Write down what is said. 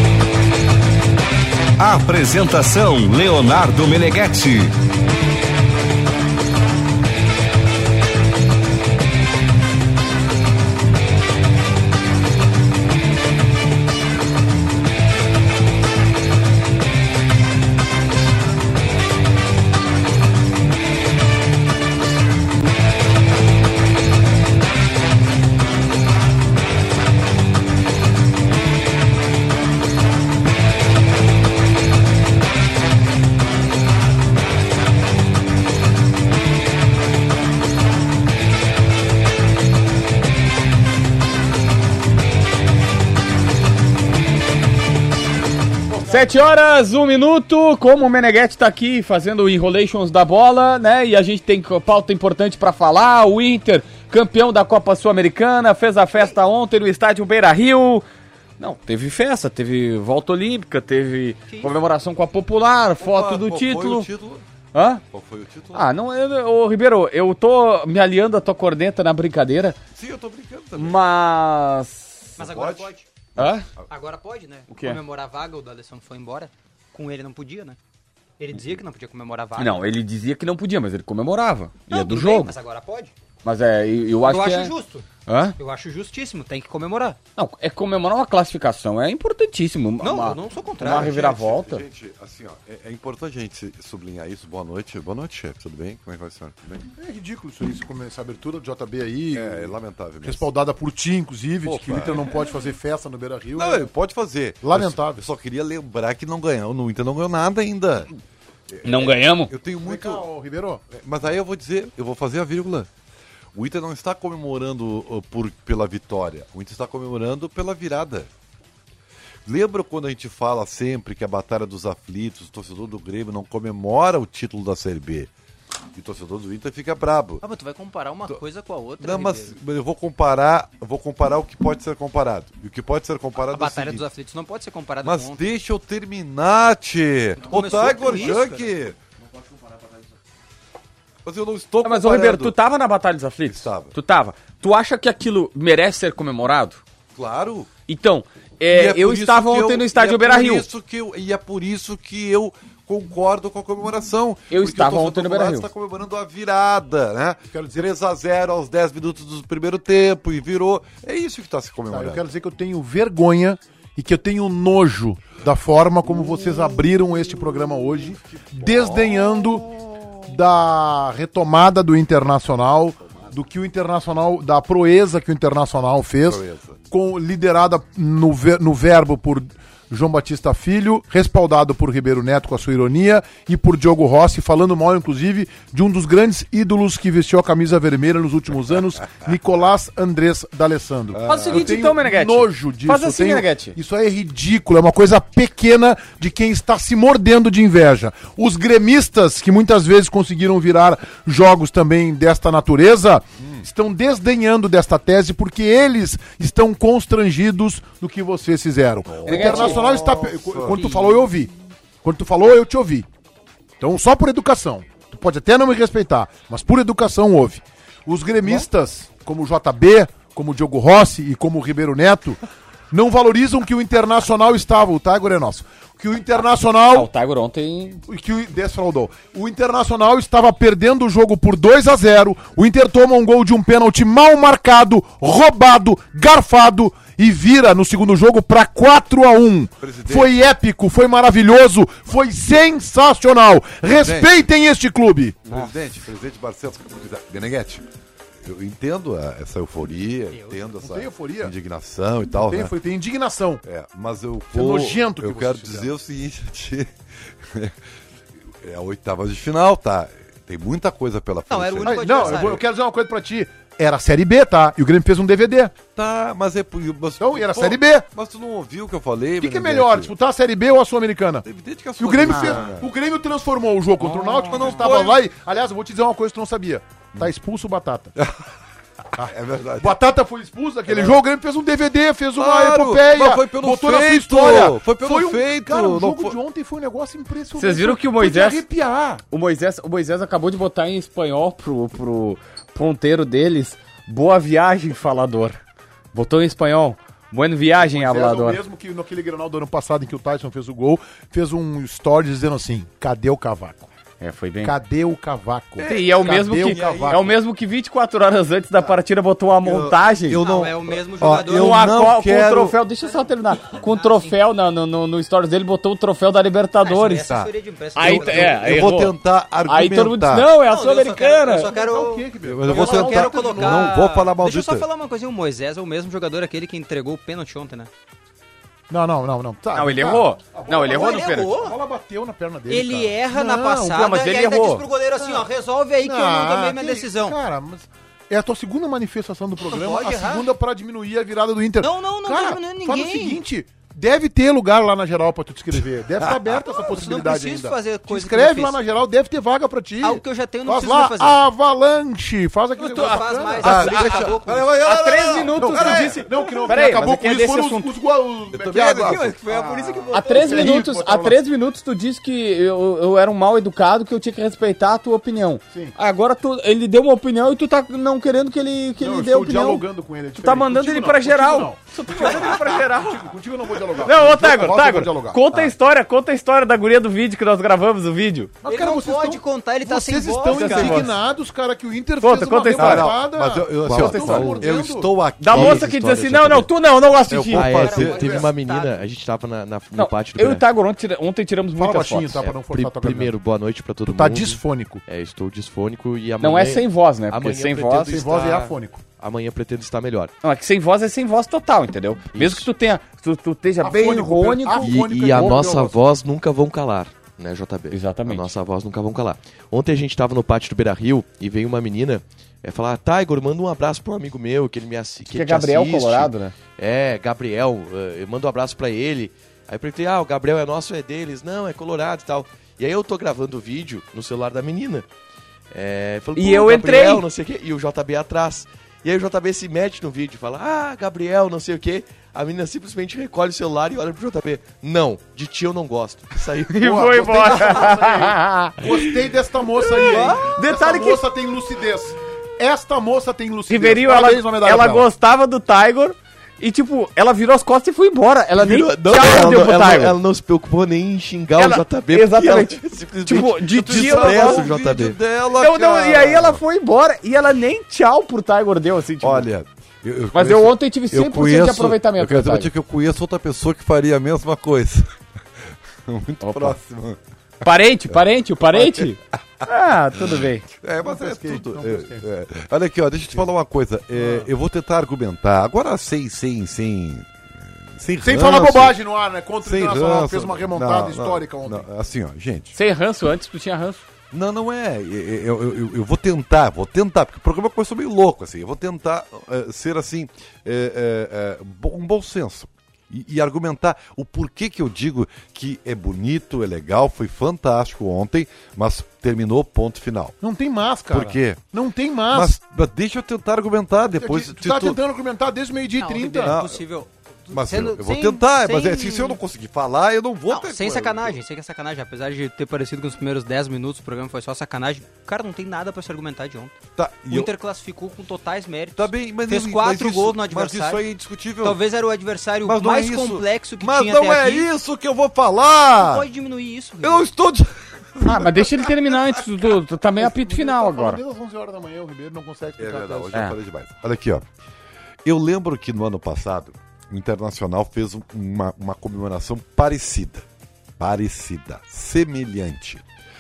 Apresentação Leonardo Meneghetti. Sete horas, um minuto, como o Meneghetti tá aqui fazendo o Enrolations da bola, né? E a gente tem pauta importante pra falar, o Inter, campeão da Copa Sul-Americana, fez a festa ontem no estádio Beira-Rio. Não, teve festa, teve volta olímpica, teve comemoração com a popular, foto do título. Hã? Qual foi o título? Ah, não, eu, ô, Ribeiro, eu tô me aliando à tua corneta na brincadeira, Sim, eu tô brincando também. mas... Mas agora Pode? pode. Hã? Agora pode, né? quê? Comemorar a vaga, o D'Alessandro foi embora. Com ele não podia, né? Ele dizia que não podia comemorar a vaga. Não, ele dizia que não podia, mas ele comemorava, Não, ia do tudo bem, jogo. mas agora pode. Mas é, eu, eu acho eu que é... acho justo. Hã? Eu acho justíssimo, tem que comemorar. Não, é comemorar uma classificação, é importantíssimo. Não, uma, eu não sou contrário. Uma reviravolta. Gente, gente, assim, ó, é, é importante a gente sublinhar isso. Boa noite. Boa noite, chefe. Tudo bem? Como é que vai, senhor? Tudo bem? É ridículo isso aí, se comer essa abertura do JB aí, É, é lamentável mesmo. respaldada por ti, inclusive, de que o Opa. é. Inter não pode fazer festa no Beira Rio. Não, é ele pode fazer. Lamentável. Eu só, eu só queria lembrar que não ganhou. O Inter não ganhou nada ainda. Não ganhamos? Eu tenho muito... Ribeiro. Mas aí eu vou dizer, eu vou fazer a vírgula. O Inter não está comemorando uh, por, pela vitória, o Inter está comemorando pela virada. Lembra quando a gente fala sempre que a Batalha dos Aflitos, o torcedor do Grêmio não comemora o título da Série B? E o torcedor do Inter fica brabo. Ah, mas tu vai comparar uma coisa com a outra. Não, mas Ribeiro. mas eu vou comparar, eu vou comparar o que pode ser comparado. E o que pode ser A comparado é o Batalha seguinte. dos Aflitos não pode ser comparada Mas com ontem. deixa eu terminar, Tchê. Ô, começou com Tiger isso, Junk. Mas eu não estou Ah, Mas, ô Ribeiro, tu tá- comparando. tava na Batalha dos Aflitos? Estava. Tu tava. Tu acha que aquilo merece ser comemorado? Claro. Então, E é, é eu por isso estava que ontem eu- no e estádio é Beira por Rio. isso que eu- E é por isso que eu concordo com a comemoração. Eu estava o torcedor ontem no do Beira-Rio. Fluminense está comemorando a virada, né? Quero dizer- 3 a 0 aos 10 minutos do primeiro tempo e virou. É isso que está se comemorando. Tá, eu quero dizer que eu tenho vergonha e que eu tenho nojo da forma como vocês abriram este programa hoje, desdenhando da retomada do Internacional, do que o Internacional, da proeza que o Internacional fez, com liderada no, ver- no verbo por João Batista Filho, respaldado por Ribeiro Neto com a sua ironia e por Diogo Rossi, falando mal, inclusive, de um dos grandes ídolos que vestiu a camisa vermelha nos últimos anos, Nicolás Andrés D'Alessandro. Faz o Eu seguinte, tenho então, Meneghetti. nojo disso. Faz eu assim, tenho- Meneghetti. Isso aí é ridículo, é uma coisa pequena de quem está se mordendo de inveja. Os gremistas, que muitas vezes conseguiram virar jogos também desta natureza, estão desdenhando desta tese porque eles estão constrangidos do que vocês fizeram. O Internacional está... pe- Quando tu falou, eu ouvi. Quando tu falou, eu te ouvi. Então, só por educação. Tu pode até não me respeitar, mas por educação houve. Os gremistas, como o JB, como o Diogo Rossi e como o Ribeiro Neto, não valorizam que o Internacional estava, o Tiger é nosso, que o Ah, o Internacional, Tiger ontem... que o desfraudou, o Internacional estava perdendo o jogo por 2 a 0 o Inter toma um gol de um pênalti mal marcado, roubado, garfado e vira no segundo jogo para 4 a 1 Presidente. Foi épico, foi maravilhoso, foi sensacional. Respeitem este clube. Presidente, presidente Barcelos, Beneguete, eu entendo a- essa euforia, entendo essa tem euforia. indignação e tal. Tem, né? foi, tem indignação. É, mas eu é vou- nojento que Eu vocês quero fizeram. dizer o seguinte, Tchê. é a oitava de final, tá? Tem muita coisa pela frente. Não, era o ainda. único Ai, não, adversário. eu, vou- eu quero dizer uma coisa pra ti. Era a Série B, tá? E o Grêmio fez um DVD. Tá, mas é por. Mas, Então, e era Série B. Mas tu não ouviu o que eu falei? O que, que é Benedetti? melhor, disputar a Série B ou a Sul-Americana? Evidente que a E o Grêmio fez, Sul-Americana. o Grêmio transformou o jogo contra o Náutico, mas não estava foi. lá e, aliás, eu vou te dizer uma coisa que tu não sabia. Tá expulso o Batata. É verdade. O Batata foi expulso daquele jogo, o Grêmio fez um DVD, fez uma É. Claro, epopeia, mas foi pelo feito, foi pelo feito, um- Cara, o não jogo foi- de ontem foi um negócio impressionante. Vocês viram que o Foi de Moisés- arrepiar. O Moisés, o Moisés acabou de botar em espanhol pro, pro ponteiro deles, boa viagem, falador. Botou em espanhol. Buen viagem, É, é o hablador. mesmo que naquele Grenal do ano passado em que o Tyson fez o gol, fez um story dizendo assim: cadê o cavaco? É, foi bem. Cadê o cavaco? E é o, Cadê mesmo que, cavaco? é o mesmo que 24 horas antes da partida botou uma montagem. eu Não, não. é o mesmo Ó, jogador. é eu com, a não co- com quero- o troféu, deixa eu só terminar. Com o troféu na- no, no, no Stories dele, botou o troféu da Libertadores. assim, Essa assessoria de imprensa. é tá? Aí, Eu- eu- é, Eu vou errou. tentar argumentar. Aí todo mundo disse, não, é a Não, eu só quero- Eu só Sul-Americana. quero. Mas eu vou Eu só tá tentar. quero colocar. Não vou falar mal Deixa eu disso. só falar uma coisinha. O Moisés é o mesmo jogador aquele que entregou o pênalti ontem, né? Não, não, não, não. Tá, Não, ele tá. errou. Não, ele errou Ele no pênalti. errou. A bola bateu na perna dele. Ele cara. erra na tá. Não, passada não, mas ele e ainda errou. diz pro goleiro assim, ó, resolve aí que eu não tomei minha Ah, que- decisão. Cara, mas é a tua segunda manifestação do programa, pode a errar. segunda pra diminuir a virada do Inter. Não, não, não cara, tá diminuindo Faz o ninguém. seguinte, deve ter lugar lá na geral pra tu te escrever. Deve estar aberta essa possibilidade preciso ainda. fazer Te coisa que escreve eu não lá fiz. na geral, deve ter vaga pra ti. Algo que eu já tenho, não Faz preciso lá, mais fazer. avalanche. Faz aquele Não negócio faz bacana. mais. Ah, Assim, deixa- acabou com Peraí, isso. peraí, Há peraí, três peraí. Ah, minutos Não, tu peraí. disse. Não, que não Peraí, acabou mas é com que é isso, desse foram os, assunto. os, gua- os, Eu que também é, acho. agora? Foi a polícia que Há botou. três Terrível, minutos, botar há lá. três minutos tu disse que eu, eu era um mal educado, que eu tinha que respeitar a tua opinião. Sim. Agora tu, ele deu uma opinião e tu tá não querendo que ele, que Não, ele eu dê estou opinião. dialogando com ele, é Tu tá diferente. mandando Contigo ele não, pra contigo geral. não. Tu tá mandando ele pra geral. Contigo eu não vou dialogar. Não, ô Contigo eu Tiger, gosto, eu vou Tiger, dialogar. conta Ah. a história, conta a história da guria do vídeo que nós gravamos o vídeo. Mas, Ele cara, não vocês pode estão- contar, ele tá Vocês sem estão bola, cara. indignados, cara, que o Inter Conta, conta a Não, história. não, remontada. mas eu, eu, assim, Vocês ó, estão Paulo, mordendo. eu estou aqui. Da moça que diz assim, não, não, tu não, não gosto de ti. Eu vou- Ah, é, Rapaz, te- eu- teve eu- uma menina, a gente tava na, na- no Não, pátio do eu e o Grenal. Tagoron ontem tiramos Fala muitas baixinho, fotos. tá? Pra não Pri- forçar a tua garganta. Primeiro, boa noite pra todo Tá mundo. disfônico. É, estou disfônico e amanhã... Não é sem voz, né? Porque amanhã sem pretendo voz. Sem voz é Está- afônico. Amanhã pretendo estar melhor. Não, é que sem voz é sem voz total, entendeu? Mesmo que tu tenha. Tu, tu esteja bem Afônico, irônico. Pedro. Afônico E, é e a bom, nossa meu Deus. voz nunca vão calar, né, JB? Exatamente. A nossa voz nunca vão calar. Ontem a gente tava no pátio do Beira-Rio e veio uma menina é, falar, ah, Tiger, manda um abraço pro amigo meu, que ele me assi que Que é te Gabriel assiste." Colorado, né? É, Gabriel, eh, eu mando um abraço pra ele. Aí eu perguntei, ah, o Gabriel é nosso ou é deles? Não, é colorado e tal. E aí eu tô gravando o vídeo no celular da menina. É, falando, E "Pô, eu Gabriel, entrei. não sei o quê. E o JB atrás. E aí o JB se mete no vídeo, fala, ah, Gabriel, não sei o quê. A menina simplesmente recolhe o celular e olha pro JB. Não, de ti eu não gosto. Saiu. E Boa, foi gostei embora. Gostei desta moça aí, hein? Detalhe Ah, Essa que- moça tem lucidez. Esta moça tem lucidez. Ribeirinho, ela, Parabéns, uma medalha ela pra gostava do Tiger e, tipo, ela virou as costas e foi embora. Ela nem Virou- não, tchau ela, deu não, pro ela, Tiger. ela não se preocupou nem em xingar Ela- o JB. porque exatamente. ela simplesmente Tipo, de ti eu não despreza gosto. o JB. Tá Dela, Não, não, cara. e aí ela foi embora e ela nem tchau pro Tiger deu, assim, tipo. Olha. Eu, eu Mas eu ontem tive 100% de aproveitamento. Eu quero do dizer pra ti Tiger. que eu conheço outra pessoa que faria a mesma coisa. Muito próximo. Parente, parente, o parente? ah, tudo bem. É, mas é pesquei, tudo. não é, pesquei. é. Olha aqui, ó, deixa eu te falar uma coisa. É, Eu vou tentar argumentar. Agora sem, sem, sem. Sem, Sem ranço, falar bobagem no ar, né? Contra o Sem Internacional ranço. fez uma remontada Não, não, histórica ontem. não, assim, ó, gente. Sem ranço, antes tu tinha ranço. Não, não é. Eu, eu- eu- eu vou tentar, vou tentar, porque o programa começou meio louco, assim. Eu vou tentar eh, ser assim, eh, eh, eh, bo- um bom senso. E, e argumentar o porquê que eu digo que é bonito, é legal, foi fantástico ontem, mas terminou ponto final. Não tem mais, Tá cara. Por quê? Não tem Ah. mais. Mas, mas deixa eu tentar argumentar depois. tu, de tá tu- tentando argumentar desde meio-dia e Não, 30. Ribeiro, Ah, é possível. Mas Sendo- eu, eu vou sem- tentar, mas é, sem- se, se eu não conseguir falar, eu não vou Não, ter- sem sacanagem, sem sacanagem. Apesar de ter parecido que nos primeiros 10 minutos o programa foi só sacanagem, cara, não tem nada pra se argumentar de ontem. Tá, O e eu- Inter classificou com totais méritos. tá bem, mas Fez mas quatro isso- gols no Mas isso adversário. aí é indiscutível. Talvez era o adversário mas não é mais isso. complexo que Mas tinha não até é aqui. isso que eu vou falar. Pode diminuir isso. Eu não Ribeiro. estou. de- Ah, mas deixa ele terminar antes do. do- Tá meio apito final Ele tá falando agora. Desde as 11 horas da manhã, o Ribeiro não consegue É explicar verdade, atrás. hoje eu falei demais. Olha aqui, ó. Eu lembro que no ano passado, o Internacional fez um- uma, uma comemoração parecida. Parecida, semelhante.